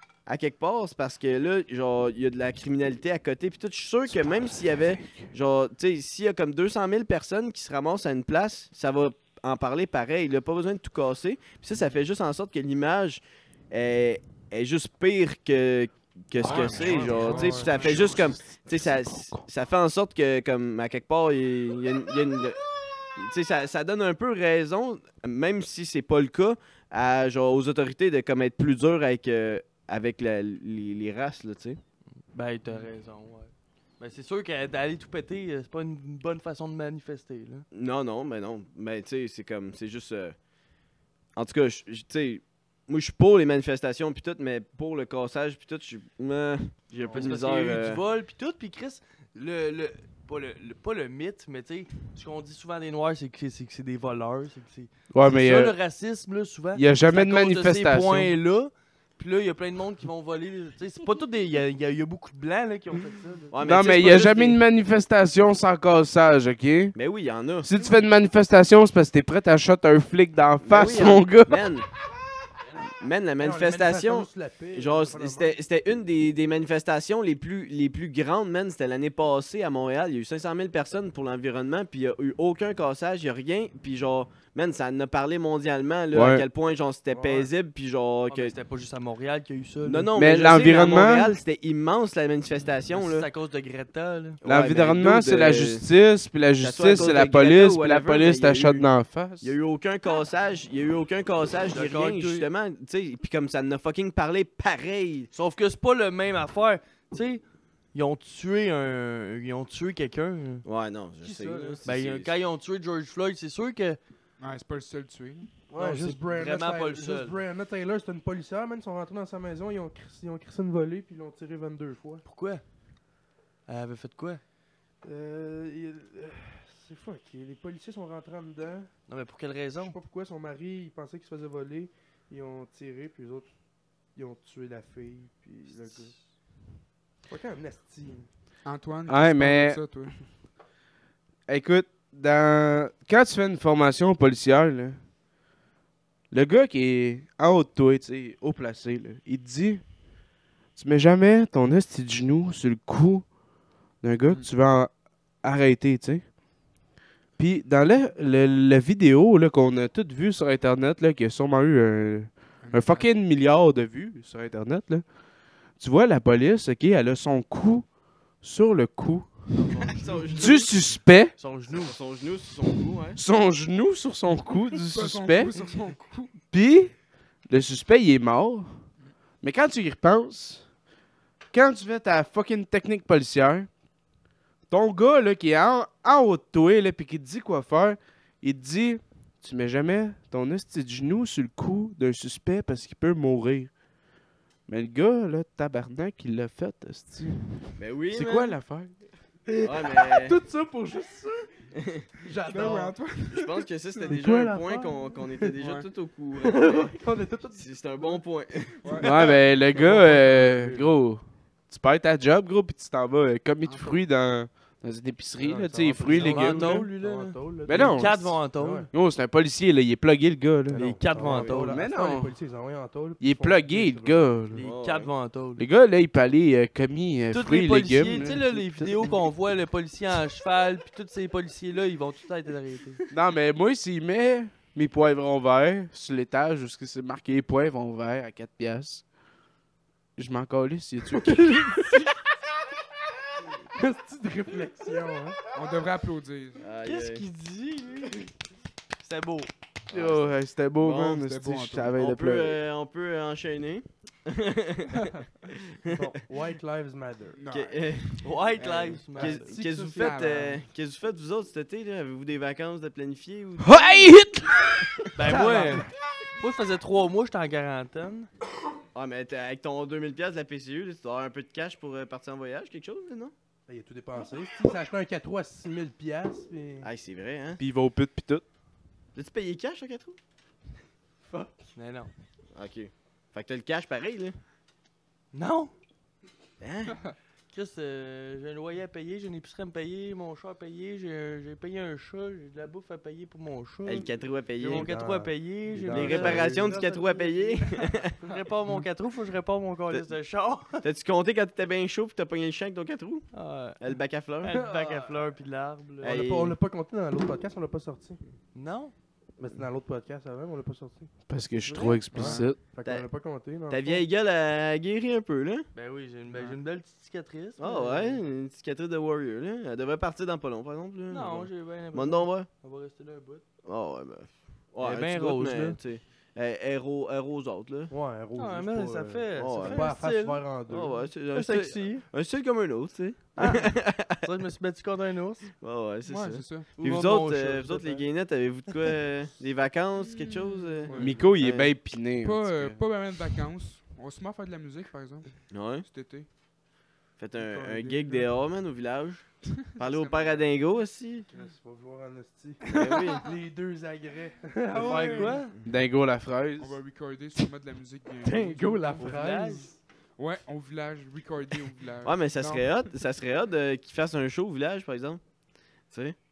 à quelque part, c'est parce que là, genre, il y a de la criminalité à côté. Puis tout, je suis sûr que même s'il y avait, genre, tu sais, s'il y a comme 200 000 personnes qui se ramassent à une place, ça va en parler pareil. Il a pas besoin de tout casser. Puis ça, ça fait juste en sorte que l'image est, est juste pire que, que ce que c'est, genre, tu sais. Puis ça fait juste comme, tu sais, ça, ça fait en sorte que, comme, à quelque part, il il y a une. il y a une- tu sais, ça, ça donne un peu raison, même si c'est pas le cas, à, genre, aux autorités de comme être plus dur avec, euh, avec la- les, les races, là, tu sais. Ben, t'as raison, ouais. Ben, c'est sûr que d'aller tout péter, euh, c'est pas une bonne façon de manifester, là. Non, non, mais non. Mais tu sais, c'est comme, c'est juste. euh, En tout cas, je- je- tu sais, moi je suis pour les manifestations puis tout, mais pour le cassage puis tout, je suis. Euh, J'ai un peu Parce de qu'il y misère. a eu euh, du vol, puis tout, puis Chris, le, le, pas, le, le- pas le mythe, mais tu sais, ce qu'on dit souvent des Noirs, c'est que c'est que c'est des voleurs, c'est que c'est Ouais, C'est mais ça euh, le racisme, là, souvent. il y a jamais de C'est à cause ces manifestation. points-là. Puis là, il y a plein de monde qui vont voler. tu sais, C'est pas tout des. Il y, a- il y a- il y a beaucoup de blancs là, qui ont fait ça. là. ouais, non, tu sais, mais c'est il pas n'y a juste jamais des- une manifestation sans cassage, OK? Mais oui, il y en a. Si tu fais une manifestation, c'est parce que t'es prêt à shot un flic d'en Ben face, oui, mon hein. gars. Man. Man, la manifestation. Genre, c'était c'était une des, des manifestations les plus, les plus grandes, man. C'était l'année passée à Montréal. Il y a eu 500 000 personnes pour l'environnement, puis il n'y a eu aucun cassage, il n'y a rien. Puis genre, man, ça en a parlé mondialement, là, à Ouais. quel point, genre, c'était paisible, puis genre... Ah, Que... mais C'était pas juste à Montréal qu'il y a eu ça. là. Non, non, Mais mais, je sais, à l'environnement- Montréal, c'était immense, la Mais manifestation, C'est là. ben, à cause de Greta. Là. Ouais, L'environnement, mais, c'est dude, la euh, justice, puis la ça soit à cause justice, c'est de la Greta police, ou puis la whatever, mais police il y a t'achète eu- d'en face. Il n'y a eu aucun cassage, il n'y a eu aucun cassage, il n'y a D'accord rien, avec toi. justement. Tu sais, puis comme ça en a fucking parlé pareil. Sauf que c'est pas le même affaire. Tu sais, ils ont tué un. Ils ont tué quelqu'un. là. Ouais, non, je Qui sais. ça, là, là? c'est- Ben, c'est- euh, quand ils ont tué George Floyd, c'est sûr que. Ouais, c'est pas le seul tué. Ouais, Non, juste c'est Brianna vraiment Taylor- pas le juste seul. Brianna Taylor, c'était une policière, man. Ils sont rentrés dans sa maison, ils ont, crissé- ils ont crissé une volée, puis ils l'ont tiré 22 fois. Pourquoi Elle avait fait quoi Euh, il- euh, c'est fucké. Les policiers sont rentrés en dedans. Non, mais pour quelle Je sais raison pas pourquoi son mari, il pensait qu'il se faisait voler. Ils ont tiré, puis les autres, ils ont tué la fille, puis le gars. Fucké en esti. Antoine, Ouais, qu'est-ce que tu mais- penses de ça, toi? Écoute, dans... quand tu fais une formation policière, là, le gars qui est en haut de toi, tu sais, haut placé, là, il te dit Tu mets jamais ton esti de genou sur le cou d'un gars que tu vas arrêter, tu sais. Puis dans la, le- la vidéo là, qu'on a toutes vue sur Internet, là, qui a sûrement eu un, un fucking milliard de vues sur Internet, là, tu vois la police, ok, elle a son cou sur le cou Son du suspect Son genou. Son genou sur son cou, hein. son genou sur son cou du Pas son suspect. coup sur son cou. Puis, le suspect, il est mort. Mais quand tu y repenses, quand tu fais ta fucking technique policière, ton gars, là, qui est en, en haut de toi, là, puis qui te dit quoi faire, il te dit Tu mets jamais ton esti de genou sur le cou d'un suspect parce qu'il peut mourir. Mais le gars, là, tabarnak, il l'a fait, esti. Ben oui, C'est man. quoi l'affaire? Ouais, mais... Tout ça pour juste ça. Ben ouais, J'adore. Antoine. Je pense que ça, c'était C'est déjà quoi un l'affaire? point qu'on qu'on était déjà Ouais. tout au courant. On était tous C'est c'est un bon point. Ouais, ben le gars, euh, gros, tu perds ta job, gros, puis tu t'en vas euh, commis de fruits dans, dans une épicerie, là, tu sais, les fruits, Ils sont en légumes. là. tôle, lui, là. là. tôle, là. Mais non. Les quatre vont en tôle. Ouais. Gros, Oh, c'est un policier, là, il est plugué, le gars, là. Les quatre vont en Ah ouais, tôle. ouais, Mais à ce temps, non. Les policiers, ils ont envoyé en tôle. Il est plugué, le gars, là. Les Ouais, quatre ouais. vont en tôle. Le gars, là, il peut aller euh, commis euh, Tous fruits, les policiers, légumes. tu sais là. là, les vidéos qu'on voit, le policier en cheval, puis tous ces policiers-là, ils vont tous être arrêtés. Non, mais moi, s'il met mes poivrons verts sur l'étage, où ce que c'est marqué poivrons verts à 4 piastres, je m'en calais s'il tu Petite réflexion, hein. On devrait applaudir. Qu'est-ce qu'il dit, lui? C'était beau. Oh, hey, c'était beau, Bon, man. c'était esti, beau, Je Antoine. savais de on, peut, pleurer. euh, on peut enchaîner. Bon, White Lives Matter. Non. Que- euh, White Euh, Lives qu'est- Matter. Si que Qu'est-ce ça, que vous c'est la faites, euh, merde. qu'est-ce que vous faites, vous autres, cet été? là? Avez-vous des vacances de planifier? Ou... Hey, Hitler! Ben moi, moi, ça faisait trois mois, j'étais en quarantaine. Ah, mais t'as- avec ton 2000$ de la PCU, là, tu dois avoir un peu de cash pour euh, partir en voyage, quelque chose, là, non? Ben, Il a tout dépensé. Il s'est acheté un 4 à 6000 piastres. Puis... Ah, c'est vrai, hein? Puis il va au pute, pis tout. As-tu payé cash, en 4 roues? Mais non. Ok. Fait que t'as le cash pareil, là. Non! Hein? Chris, euh, j'ai un loyer à payer, j'ai une épicerie à me payer, mon chat à payer, j'ai j'ai payé un chat, j'ai de la bouffe à payer pour mon chat. Hey, le 4 roues à J'ai payer. mon est 4 dans- roues à payer, il est j'ai dans Les mes- Euh, réparations du 4 roues à payer. Faut que je répare mon 4 roues, faut que je répare mon calice de char. T'as-tu compté quand t'étais bien chaud pis t'as pogné le chien avec ton 4 roues? Ah, Euh, Le bac à fleurs? ouais. Le bac à fleurs puis l'arbre. là. On l'a Hey. pas- on l'a pas, compté dans l'autre podcast, on l'a pas sorti. Non? Mais c'était dans l'autre podcast avant, mais on l'a pas sorti. Parce que je suis trop explicite. Fait qu'on Ta- l'a pas compté. non. Ta vieille gueule a guéri un peu, là. Ben oui, j'ai une, ben, j'ai une belle petite cicatrice. Ah ouais, une cicatrice de Warrior, là. Elle devrait partir dans pas long, par exemple. Là. Non, j'ai ben, bien l'impression. Mon nom, ouais. On va rester là un bout. Ah ouais, ben. Elle est tu bien doutes, rose, mais, là. tu sais. euh, héros, héros aux autres, là. Ouais, un rose. Ah, c'est mais pas, ça euh, fait. ouais. ça c'est fait pas un la face style. faire en deux. Ah ouais, c'est un style, C'est sexy. un style comme un autre, tu sais. Ah, Ah. Ça, je me suis battu contre un ours. Ouais, ouais, c'est Ouais, ça. c'est ça. Et Ou vous mon autres, chat, euh, je vous autres sais les pas. gaines, avez-vous de quoi euh, Des vacances, quelque chose euh? Ouais. Miko, il est Ouais. bien piné. un Pas, petit euh, peu. pas vraiment de vacances. On se met à faire de la musique, par exemple, Ouais. cet été. hein? Faites un, Encore un une gig idée. des man, au village. Parlez au Ça père à Dingo aussi. Chris va vouloir en hostie. Ben oui. Les deux agrès. Ah Faire quoi Dingo la fraise. On va recorder sur mode de la musique. bien Dingo la Au village? fraise. Ouais, au village, recorder au village. Ouais, mais ça Non. serait hot, ça serait hot euh, qu'ils fassent un show au village, par exemple. Tu sais?